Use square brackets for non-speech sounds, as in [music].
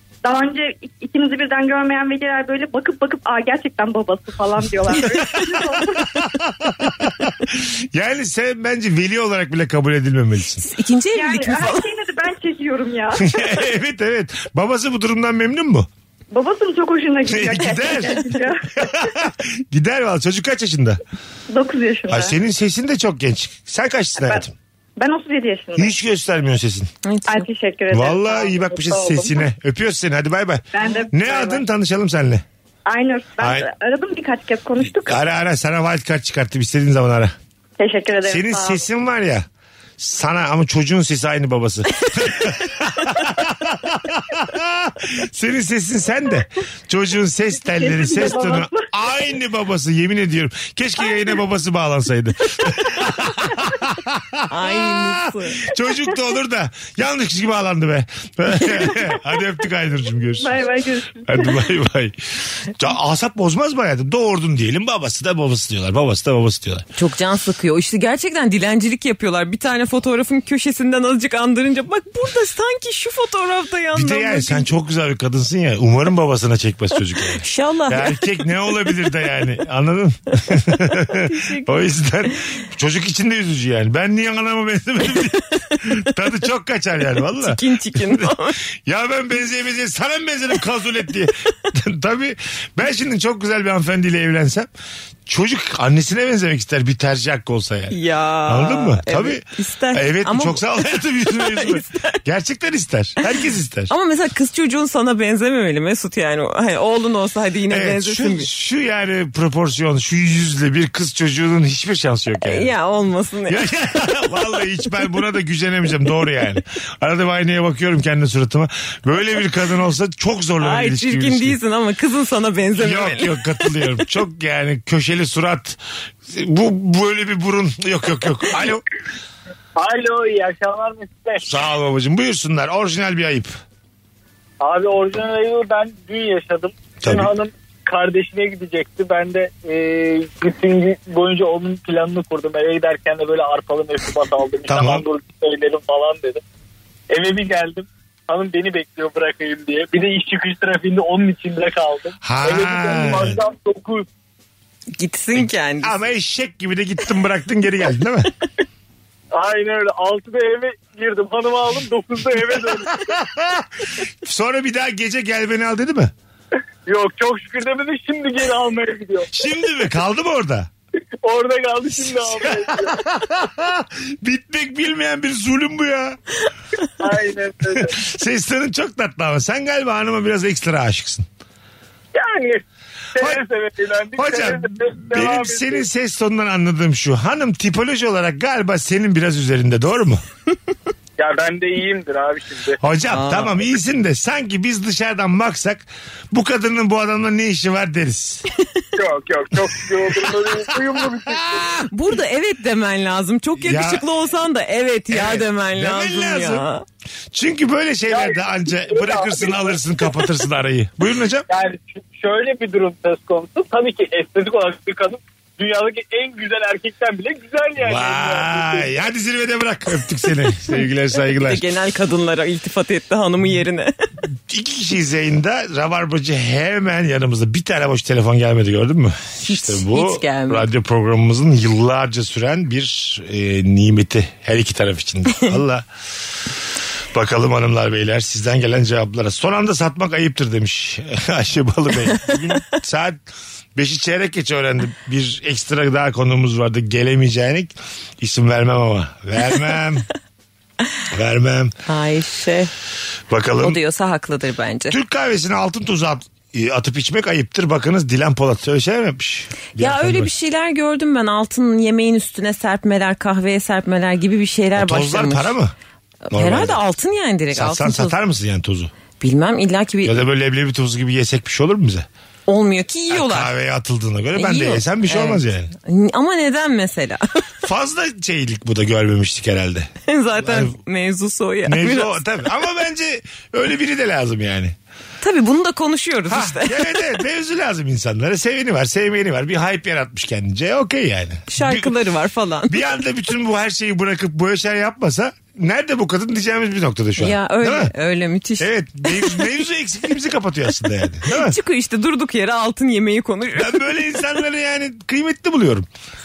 Daha önce ik- ikimizi birden görmeyen veliler böyle bakıp bakıp aa gerçekten babası falan diyorlar. Böyle sinir oldum. Yani sen bence veli olarak bile kabul edilmemelisin. [laughs] İkinci Yani evlilik mi her falan? şeyini de ben çekiyorum ya. evet evet. Babası bu durumdan memnun mu? [laughs] Babasının çok hoşuna gidiyor. Gider. Gerçekten. Gider valla. Çocuk kaç yaşında? 9 yaşında. Ay, senin sesin de çok genç. Sen kaçsın hayatım? Ben 37 yaşındayım. Hiç göstermiyorsun sesin. Ay teşekkür ederim. Sağ Vallahi olun, iyi bakmışız mutlu oldum. sesine. Öpüyoruz seni hadi bay bay. Ben de- ne bay bay. adın tanışalım seninle. Aynur. Ben Ay- aradım birkaç kez konuştuk. Ara ara sana wild card çıkarttım istediğin zaman ara. Teşekkür ederim. Senin sağ olun. [laughs] sesin var ya sana ama çocuğun sesi aynı babası. Senin sesin sen de. Çocuğun ses telleri, ses tonu. Aynı babası yemin ediyorum. Keşke yayına babası bağlansaydı. Aynısı. [laughs] Çocuk da olur da. Yanlış kişi bağlandı be. [laughs] Hadi öptük Aynur'cum görüşürüz. Bay bay görüşürüz. Hadi bay bay. Ya asap bozmaz mı hayatım? Doğurdun diyelim babası da babası diyorlar. Babası da babası diyorlar. Çok can sıkıyor. İşte gerçekten dilencilik yapıyorlar. Bir tane fotoğrafın köşesinden azıcık andırınca bak burada sanki şu fotoğrafta yandım. Bir de yani sen çok güzel bir kadınsın ya. Umarım babasına çekmez çocuk. [laughs] yani. İnşallah. Ya erkek ne olabilir de yani anladın? mı? [laughs] o yüzden çocuk için de üzücü yani. Ben niye anama benzemedim [laughs] diye. Tadı çok kaçar yani valla. [laughs] Çikin çikin. Ya ben benzeye benzeye sana mı benzedim kazulet diye. [laughs] Tabii ben şimdi çok güzel bir hanımefendiyle evlensem çocuk annesine benzemek ister bir tercih hakkı olsa yani. ya. Anladın mı? Evet, Tabii. İster. Evet Ama- çok sağ ol [laughs] hayatım yüzüme yüzüme. İster. Gerçekten ister. Herkes ister. Ama mesela kız çocuğun sana benzememeli Mesut yani. Hani oğlun olsa hadi yine Evet, benzesin. şu, bir. şu yani proporsiyon şu yüzle bir kız çocuğunun hiçbir şansı yok yani. Ya [laughs] olmasın. Ya- Vallahi hiç ben buna da gücenemeyeceğim doğru yani. Arada bir aynaya bakıyorum kendi suratıma. Böyle bir kadın olsa çok zorlanır Ay ilişki çirkin ilişki. değilsin ama kızın sana Yok benzememeli. yok katılıyorum. Çok yani köşeli surat. Bu böyle bir burun. [laughs] Yok yok yok. Alo. Alo iyi akşamlar Mesut Bey. Sağ ol babacığım. Buyursunlar. Orijinal bir ayıp. Abi orijinal ayıbı ben dün yaşadım. Dün Tabii. hanım kardeşine gidecekti. Ben de e, bütün gün boyunca onun planını kurdum. Eve giderken de böyle arpalı mevzubat aldım. Tamam. Tamam. dur söylerim falan dedim. Eve bir geldim. Hanım beni bekliyor bırakayım diye. Bir de iş çıkış trafiğinde onun içinde kaldım. Ha. Eve bir geldim akşam 9. [laughs] Gitsin kendisi. Ama eşek gibi de gittin bıraktın geri geldin değil mi? Aynen öyle. 6'da eve girdim. Hanımı aldım. 9'da [laughs] eve döndüm. Sonra bir daha gece gel beni al dedi mi? Yok çok şükür demedi. Şimdi geri almaya gidiyor. Şimdi mi? Kaldı mı orada? Orada kaldı şimdi almaya gidiyor. Bitmek bilmeyen bir zulüm bu ya. Aynen öyle. Ses tonun çok tatlı ama sen galiba hanıma biraz ekstra aşıksın. Yani Ho- seve seve eğlendik. Hocam seve seve devam benim ettik. senin ses tonundan anladığım şu. Hanım tipoloji olarak galiba senin biraz üzerinde doğru mu? Ya ben de iyiyimdir abi şimdi. Hocam tamam iyisin de sanki biz dışarıdan baksak bu kadının bu adamla ne işi var deriz. Yok yok çok yoğurdum. Uyumlu bir şey. Burada evet demen lazım. Çok Ya- yakışıklı olsan da evet [laughs] ya Evet, demen, demen lazım, ya. lazım. Çünkü böyle şeylerde anca bırakırsın alırsın kapatırsın arayı. Buyurun hocam. Yani ş- şöyle bir durum söz konusu. Tabii ki estetik olarak bir kadın dünyadaki en güzel erkekten bile güzel yani. Vay hadi zirvede bırak öptük seni. Sevgiler Bir de saygılar. genel kadınlara iltifat etti [laughs] hanımı yerine. İki kişiyiz yayında. Rabarbacı hemen yanımızda. Bir tane boş telefon gelmedi gördün mü? işte bu hiç gelmedi. radyo programımızın yıllarca süren bir e, nimeti. Her iki taraf için. [laughs] de. Valla. Bakalım hanımlar beyler sizden gelen cevaplara. Son anda satmak ayıptır demiş [laughs] Ayşe Balı Bey. [laughs] Bugün saat 5'i çeyrek geç öğrendim. Bir ekstra daha konuğumuz vardı. Gelemeyeceğini isim vermem ama. Vermem. [laughs] vermem. Ayşe. Bakalım. O diyorsa haklıdır bence. Türk kahvesine altın tuzu at- e, atıp içmek ayıptır. Bakınız Dilan Polat öyle şeyler mi yapmış? Ya Dilan öyle Polat. bir şeyler gördüm ben. Altın yemeğin üstüne serpmeler, kahveye serpmeler gibi bir şeyler E, Tozlar başlamış. para mı? Normalde. Herhalde altın yani direkt. Satsan altın toz. satar mısın yani tozu? Bilmem illaki bir Ya da böyle leblebi tozu gibi yesek bir şey olur mu bize? olmuyor ki yiyorlar. E, Kahveye atıldığına göre ben de Yiyor. yesem bir şey Evet. olmaz yani. Ama neden mesela? [laughs] Fazla şeylik bu da görmemiştik herhalde. Zaten mevzusu o [laughs] ya. Mevzu Biraz- o tabii. Ama bence öyle biri de lazım yani. Tabii bunu da konuşuyoruz Ha, işte. evet evet mevzu lazım insanlara. Seveni var sevmeyeni var. Bir hype yaratmış kendince okey yani. Bir- [laughs] Şarkıları var falan. bir anda bütün bu her şeyi bırakıp böyle şeyler yapmasa nerede bu kadın diyeceğimiz bir noktada şu an. Ya Değil mi? öyle öyle müthiş. E, Evet mevzu, mevzu eksikliğimizi kapatıyor aslında yani. Değil mi? Çıkıyor işte durduk yere altın yemeği konuşuyor. Ben böyle insanları yani kıymetli buluyorum.